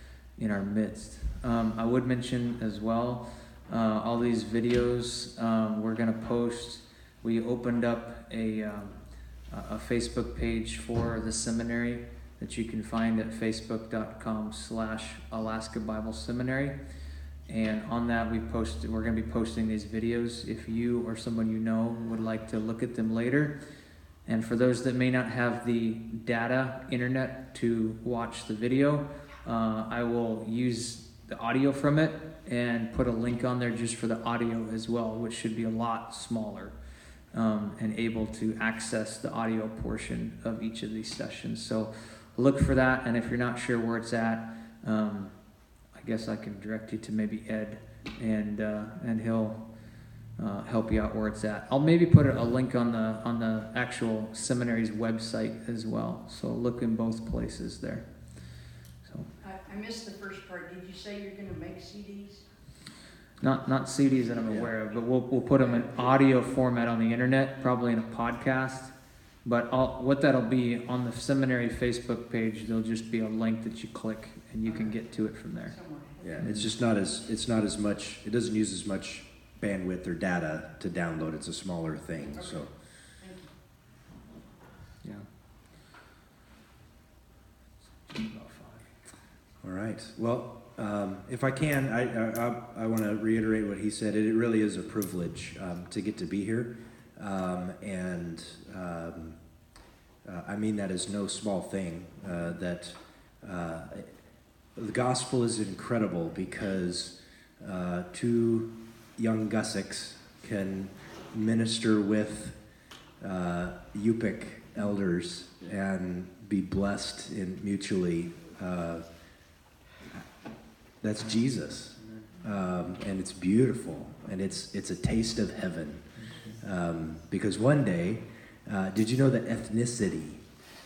in our midst. Um, I would mention as well uh, all these videos um, we're going to post. We opened up a, um, a Facebook page for the seminary that you can find at facebook.com slash Alaska Bible Seminary. And on that, we post, we're going to be posting these videos. If you or someone you know would like to look at them later, And for those that may not have the data internet to watch the video, uh, I will use the audio from it and put a link on there just for the audio as well, which should be a lot smaller um, and able to access the audio portion of each of these sessions. So look for that, and if you're not sure where it's at, um, guess I can direct you to maybe Ed, and uh, and he'll uh, help you out where it's at. I'll maybe put a, a link on the on the actual seminary's website as well. So look in both places there. So I, I missed the first part. Did you say you're gonna make CDs? not not CDs that I'm aware of, but we'll we'll put them in audio format on the internet, probably in a podcast. But I'll, what that'll be on the seminary Facebook page, there'll just be a link that you click and you can get to it from there. Yeah, it's just not as, it's not as much, it doesn't use as much bandwidth or data to download. It's a smaller thing, so. Yeah. All right. Well, um, if I can, I, I, I, I want to reiterate what he said. It really is a privilege um, to get to be here. Um, and um, uh, I mean that is no small thing. Uh, that uh, the gospel is incredible because uh, two young Gussicks can minister with uh, Yupik elders and be blessed in mutually. Uh, that's Jesus, um, and it's beautiful, and it's it's a taste of heaven. Um, because one day, uh, did you know that ethnicity